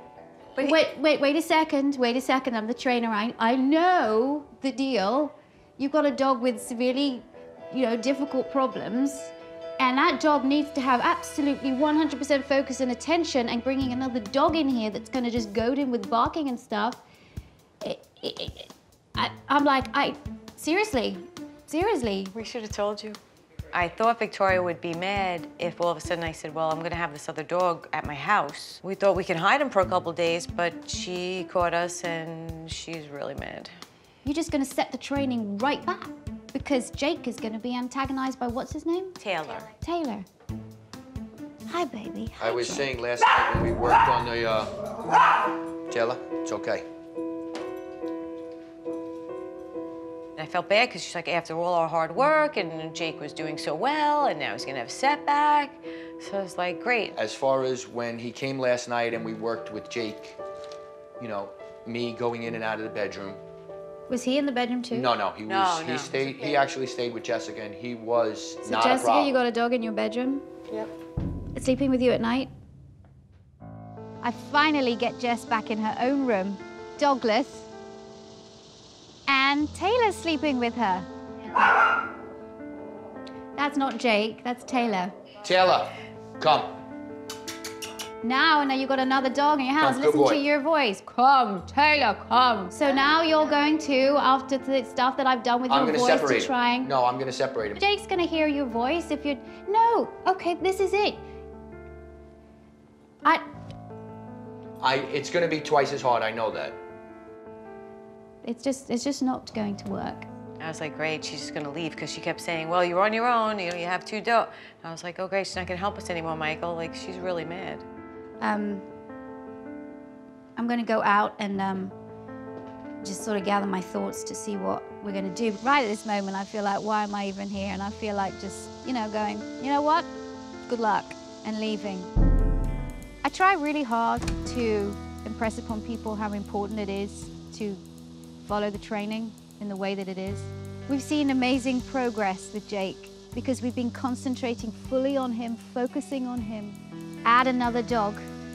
But wait, wait, wait a second. Wait a second. I'm the trainer. I, I know the deal. You've got a dog with severely, you know, difficult problems. And that dog needs to have absolutely 100% focus and attention. And bringing another dog in here that's going to just goad him with barking and stuff. It, it, I, I'm like, I seriously, seriously. We should have told you. I thought Victoria would be mad if all of a sudden I said, well, I'm gonna have this other dog at my house. We thought we could hide him for a couple days, but she caught us and she's really mad. You're just going to set the training right back because Jake is going to be antagonized by what's his name? Taylor. Taylor. Hi, baby. Hi, I was Jake. saying last night when we worked on the, uh, Taylor, it's okay. And I felt bad because she's like, after all our hard work, and Jake was doing so well, and now he's gonna have a setback. So I was like, great. As far as when he came last night and we worked with Jake, you know, me going in and out of the bedroom. Was he in the bedroom too? No, no, he No, was, no. he stayed, he actually stayed with Jessica and he was So not a Jessica, problem. you got a dog in your bedroom? Yep. Sleeping with you at night? I finally get Jess back in her own room, dogless, and Taylor's sleeping with her. That's not Jake, that's Taylor. Taylor, come. Now, now you've got another dog in your house. Come, good Listen to your voice. Come, Taylor, come. So now you're going to, after the stuff that I've done with I'm your gonna voice, separate to him. try and No, I'm gonna separate him. Jake's gonna hear your voice if you're. No, okay, this is it. I. I, it's gonna be twice as hard, I know that. It's just, it's just not going to work. I was like, great, she's just gonna leave because she kept saying, well, you're on your own, you know, you have two dogs. I was like, oh, great, she's not gonna help us anymore, Michael. Like, she's really mad. Um, I'm gonna go out and um, just sort of gather my thoughts to see what we're gonna do. But right at this moment, I feel like, why am I even here? And I feel like just, you know, going, you know what? Good luck, and leaving. I try really hard to impress upon people how important it is to follow the training in the way that it is. We've seen amazing progress with Jake because we've been concentrating fully on him, focusing on him. Add another dog